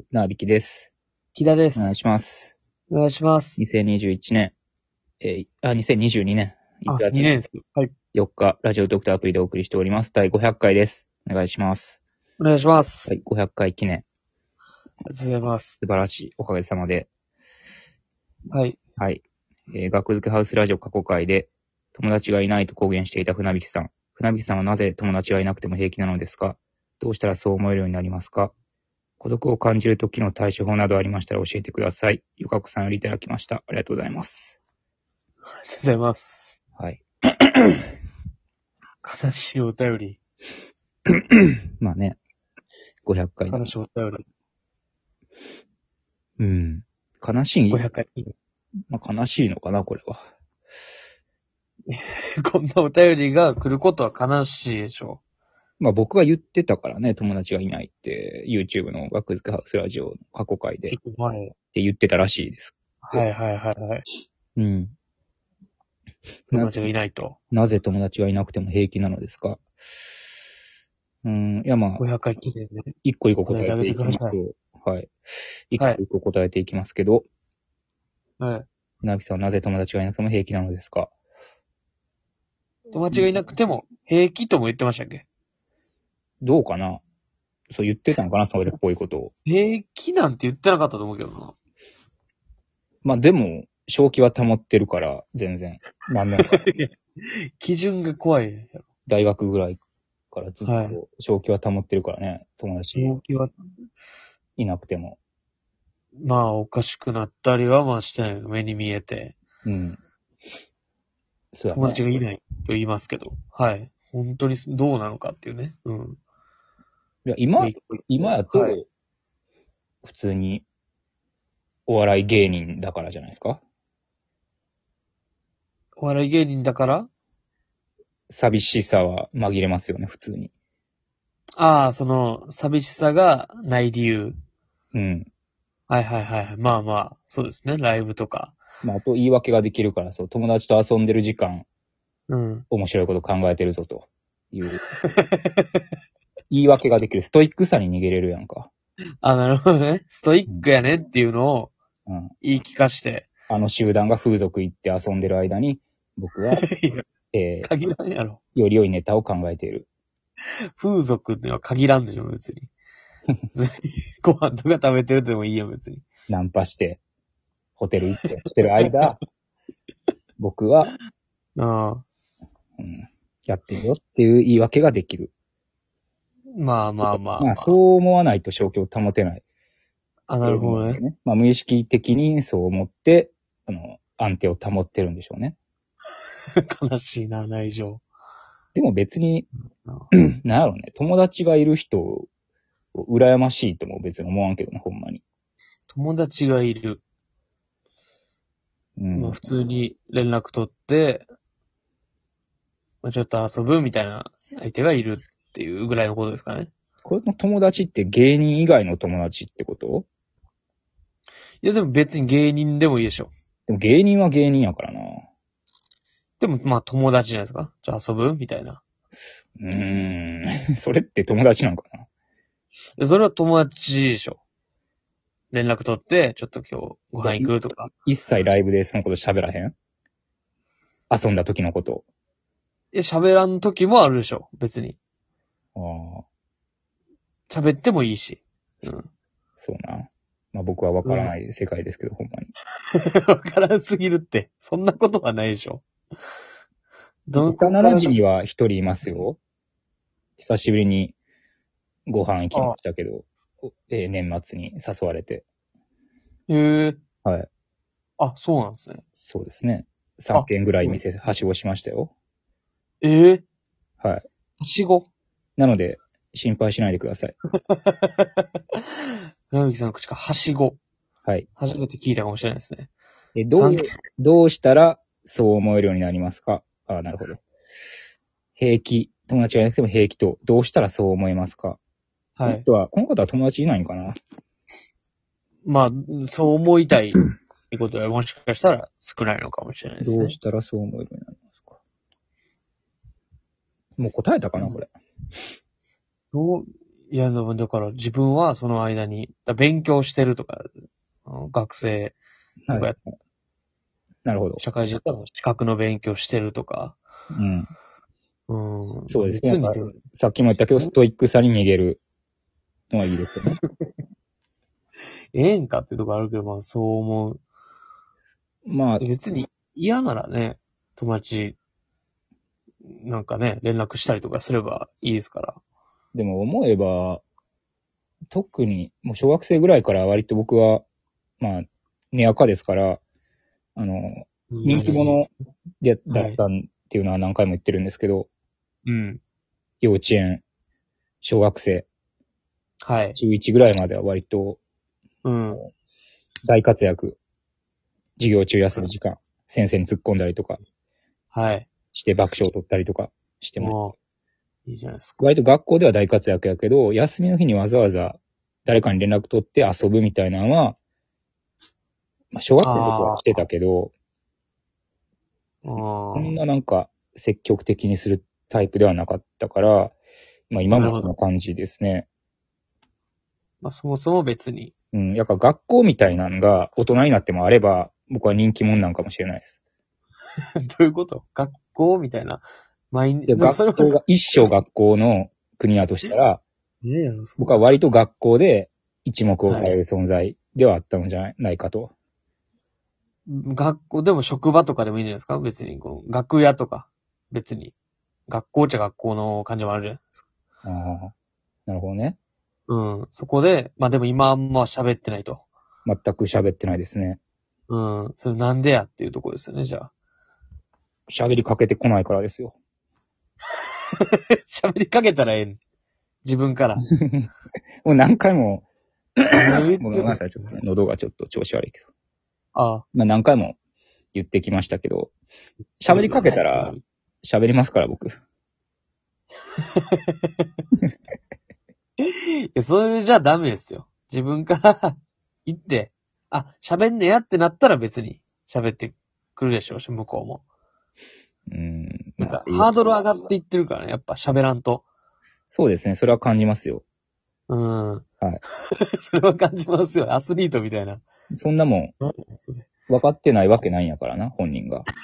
なあびきです。木田ですお。願いします。お願いします。 2021年、えーあ、2022年、あ、 1 2月年生。はい。 4日、ラジオドクターアプリでお送りしております。第500回です。お願いします。お願いします。あはい、500回記念、りがとうございます。素晴らしい、おかげさまで。はい。はい。えー、学付けハウスラジオ過去回で、友達がいないと公言していた船引さん。船引さんはなぜ友達がいなくても平気なのですかどうしたらそう思えるようになりますか孤独を感じる時の対処法などありましたら教えてください。ゆかこさんよりいただきました。ありがとうございます。ありがとうございます。はい。悲しいお便り。 まあね、500回。悲しいお便り。うん。悲しい、 500回。 まあ、悲しいのかな、これは。こんなお便りが来ることは悲しいでしょまあ僕が言ってたからね、友達がいないって、YouTube の学付けハウスラジオの過去回う。でっ結構前。て言ってたらしいです。はいはいはいはい。うん。友達がいないと。なぜ友達がいなくても平気なのですかうん、いやまあ、 500回記念で。一個一個答えていきま答えてあす。はい。一はい個一個答えていきますけど、はい。船木さんなぜ友達がいなくても平気なのですか友達がいなくても平気とも言ってましたっけどうかなそう言ってたのかな、それっぽいことを。平気なんて言ってなかったと思うけどな。まあでも、正気は保ってるから、全然。何年 か。基準が怖い。大学ぐらいからずっはいと正気は保ってるからね、友達平気はいなくても。まあ、おかしくなったりはまあしてない。目に見えて。うん。そうやね友達がいないと言いますけど。はい。本当にどうなのかっていうね。うん。いや、今、今やと、はい普通に、お笑い芸人だからじゃないですかお笑い芸人だから寂しさは紛れますよね、普通に。ああ、その、寂しさがない理由。うん。はいはいはい。まあまあ、そうですね。ライブとか。まあ、あと言い訳ができるから、そう、友達と遊んでる時間、うん。面白いこと考えてるぞ、という 言い訳ができる。ストイックさに逃げれるやんか。あ、なるほどね。ストイックやねっていうのをうん。言い聞かして。あの集団が風俗行って遊んでる間に、僕は、 えー限らんやろ。より良いネタを考えている。風俗には限らんでしょ、別 に。別にご飯とか食べてるでもいいよ、別に。ナンパして、ホテル行ってしてる間、僕は、ああ。うん、やってるよっていう言い訳ができる。まあまあまあ、まあ、そう思わないと正気を保てない。あ、なるほどね。。まあ、無意識的にそう思って、あの、安定を保ってるんでしょうね。 悲しいな、内情。でも別にあ、 なんやろうね、友達がいる人を羨ましいとも別に思わんけどね、ほんまに。友達がいる。うん。まあ普通に連絡取って、まあ、ちょっと遊ぶみたいな相手がいるっていうぐらいのことですかね。この友達って芸人以外の友達ってこといやでも別に芸人でもいいでしょ。でも芸人は芸人やからな。でもまあ友達じゃないですか。じゃあ遊ぶみたいな。うーん。 それって友達なのかなでそれは友達でしょ。連絡取って、ちょっと今日ご飯行くとか。一切ライブでそのこと喋らへん遊んだ時のこと。え、喋らん時もあるでしょ。別に。ああ、喋ってもいいし。うん。そうな。まあ僕はわからない世界ですけど、ほんまに。 わからんすぎるって。そんなことはないでしょ。どん幼馴染は一人いますよ。久しぶりにご飯行きましたけど、おえー年末に誘われて。へえ。はい。あ、そうなんですね。そうですね。3軒ぐらい店、はしごしましたよ。ええはい。はしご。 なので、心配しないでください。ラウキさんの口からはしご。はい。初めて聞いたかもしれないですね。えどう三軒、どうしたらそう思えるようになりますかああ、なるほど。平気。友達がいなくても平気と、どうしたらそう思えますかはこのい。人は、この方は友達いないのかなまあ、そう思いたいってことは、もしかしたら少ないのかもしれないですどうね。したらそう思えるようになりますかもう答えたかなこれ。どういや、でもだから自分はその間に、だ勉強してるとか、あの学生、はいやっなるほど。社会人だったら資格の勉強してるとか、うん。うん。そうですね実にでもさっきも言ったけど、ストイックさに逃げるのはいいですよね。ええんかっていうとこあるけど、まあそう思う。まあ、別に嫌ならね、友達、なんかね、連絡したりとかすればいいですから。でも思えば、特に、もう小学生ぐらいから割と僕は、まあ、寝垢ですから、あの、人気者で、だはいったんっていうのは何回も言ってるんですけど、うん。幼稚園、小学生、はい。中1ぐらいまでは割とうん。大活躍。授業中休む時間、先生に突っ込んだりとかはい。して爆笑を取ったりとかしても、もう、いいじゃないですか。割と学校では大活躍やけど、休みの日にわざわざ誰かに連絡取って遊ぶみたいなのは、まあ、小学校の時はしてたけど、うこんん。ななんか積極的にするタイプではなかったから、まあ今もその感じですね。まあそもそも別に。 うん。やっぱ学校みたいなのが大人になってもあれば、僕は人気者なんかもしれないです。どういうこと学校みたいな。毎日、ででもそれ学校はが一生学校の国だとしたら、ねえやろ、そん僕は割と学校で一目置かれる存在ではあったのじゃないかと。な学校、でも職場とかでもいいんじゃないですか別に、この、楽屋とか、別に。学校っちゃ学校の感じもあるじゃないですか。ああ。なるほどね。うん。そこで、まあでも今あんま喋ってないと。全く喋ってないですね。うん。それなんでやっていうとこですよね、じゃあ。 喋りかけてこないからですよ。喋りかけたらええん。自分から。もう何回も、何 言っごめてんなもさい、ちょっとね喉がちょっと調子悪いけど。あまあ何回も言ってきましたけど、喋りかけたら喋りますから僕。いや、それじゃダメですよ。自分から 行って、あ、喋んねやってなったら別に喋ってくるでしょうし、向こうも。うん。なんか、まあハードル上がっていってるからね、やっぱ喋らんと。そうですね。それは感じますよ。。うん。はい それは感じますよ。アスリートみたいな。そんなもん、分かってないわけないんやからな、本人が。